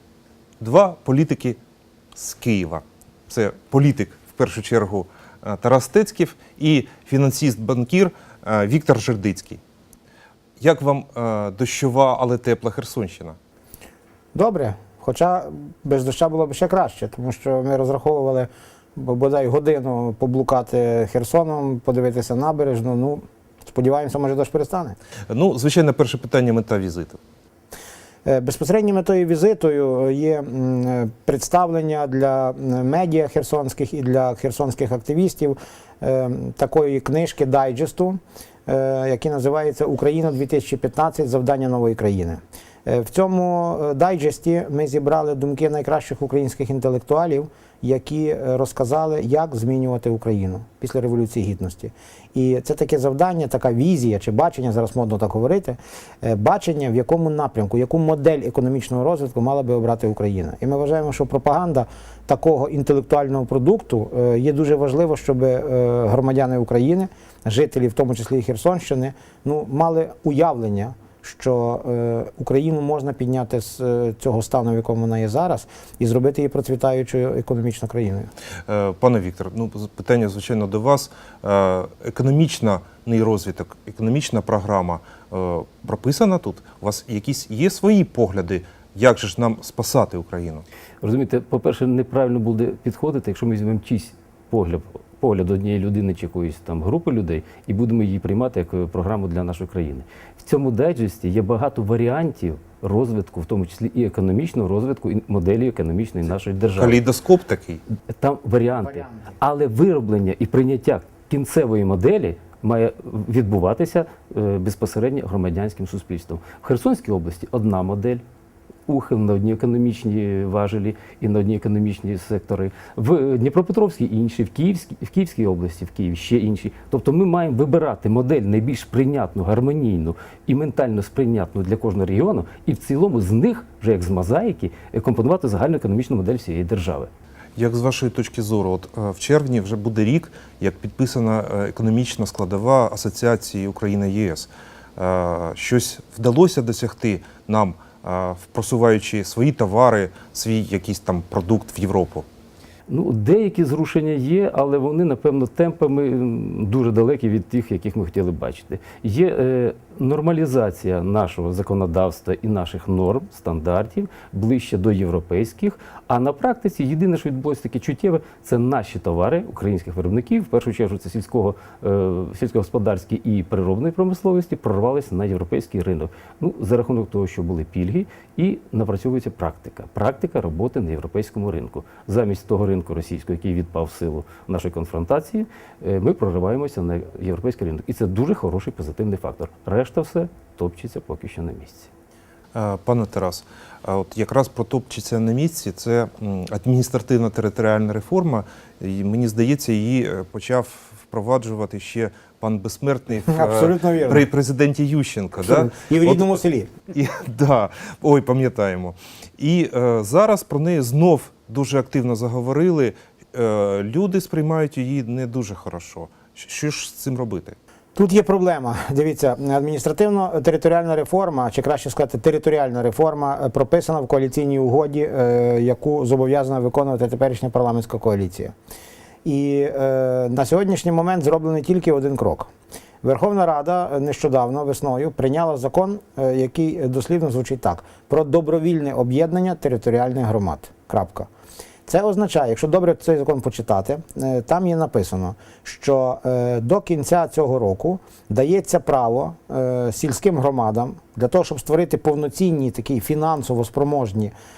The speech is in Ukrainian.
два політики з Києва. Це політик, в першу чергу, е, Тарас Стецьків і фінансіст-банкір е, Віктор Жердицький. Як вам е, дощова, але тепла Херсонщина? Добре, хоча без доща було б ще краще, тому що ми розраховували бодай годину поблукати Херсоном, подивитися набережну. Ну, сподіваємося, може дощ перестане. Ну, звичайно, перше питання мета візиту. Е, Безпосередньо метою візиту є е, представлення для медіа херсонських і для херсонських активістів е, такої книжки дайджесту, який називається Україна 2015. Завдання нової країни. В цьому дайджесті ми зібрали думки найкращих українських інтелектуалів, які е, розказали, як змінювати Україну після Революції Гідності. І це таке завдання, така візія чи бачення, зараз модно так говорити, е, бачення, в якому напрямку, яку модель економічного розвитку мала би обрати Україна. І ми вважаємо, що пропаганда такого інтелектуального продукту е, є дуже важливо, щоб громадяни України, жителі, в тому числі і Херсонщини, ну, мали уявлення що е, Україну можна підняти з е, цього стану, в якому вона є зараз, і зробити її процвітаючою економічно країною. Е, Пане Віктор, ну питання звичайно до вас. Е, Економічний розвиток, економічна програма е, прописана тут. У вас якісь є свої погляди, як же ж нам спасати Україну? Розумієте, по-перше, неправильно буде підходити, якщо ми візьмемо чийсь погляд, погляд однієї людини чи якоїсь там групи людей і будемо її приймати як е, програму для нашої країни. В цьому дайджесті є багато варіантів розвитку, в тому числі і економічного розвитку, і моделі економічної нашої держави. Калейдоскоп такий. Там варіанти. Варіанти. Але вироблення і прийняття кінцевої моделі має відбуватися е, безпосередньо громадянським суспільством. В Херсонській області одна модель. Ухил на одні економічні важелі і на одні економічні сектори. В Дніпропетровській інші, в Київській, в Київській області, в Києві ще інші. Тобто ми маємо вибирати модель найбільш прийнятну, гармонійну і ментально сприйнятну для кожного регіону, і в цілому з них, вже як з мозаїки, компонувати загальну економічну модель всієї держави. Як з вашої точки зору, от е, в червні вже буде рік, як підписана е, економічна складова асоціації Україна ЄС. Е, Щось вдалося досягти нам, просуваючи свої товари, свій якийсь там продукт в Європу. Ну, деякі зрушення є, але вони, напевно, темпами дуже далекі від тих, яких ми хотіли бачити. Є е, нормалізація нашого законодавства і наших норм, стандартів ближче до європейських. А на практиці єдине, що відбулося таке чуттєве, це наші товари українських виробників. В першу чергу це сільського е, сільськогосподарські і переробної промисловості прорвалися на європейський ринок. Ну за рахунок того, що були пільги, і напрацьовується практика. Практика роботи на європейському ринку. Замість того ринку російського, який відпав в силу нашої конфронтації, е, ми прориваємося на європейський ринок. І це дуже хороший позитивний фактор. Решта все топчеться поки що на місці. Е, Пане Тарас, от якраз протопчеться на місці це адміністративна територіальна реформа. І мені здається, її е, почав впроваджувати ще пан безсмертний е, Абсолютно вірно. при президенті Ющенка. Да? І в От- рідному селі. І, да, ой, пам'ятаємо. І е, зараз про неї знов дуже активно заговорили. Е, люди сприймають її не дуже хорошо. Що ж з цим робити? Тут є проблема. Дивіться, адміністративно-територіальна реформа, чи краще сказати, територіальна реформа е, прописана в коаліційній угоді, е, яку зобов'язана виконувати теперішня парламентська коаліція. І е, на сьогоднішній момент зроблений тільки один крок. Верховна Рада нещодавно весною прийняла закон, який дослівно звучить так: про добровільне об'єднання територіальних громад. Крапка. Це означає, якщо добре цей закон почитати, е, там є написано, що е, до кінця цього року дається право е, сільським громадам для того, щоб створити повноцінні такі фінансово спроможні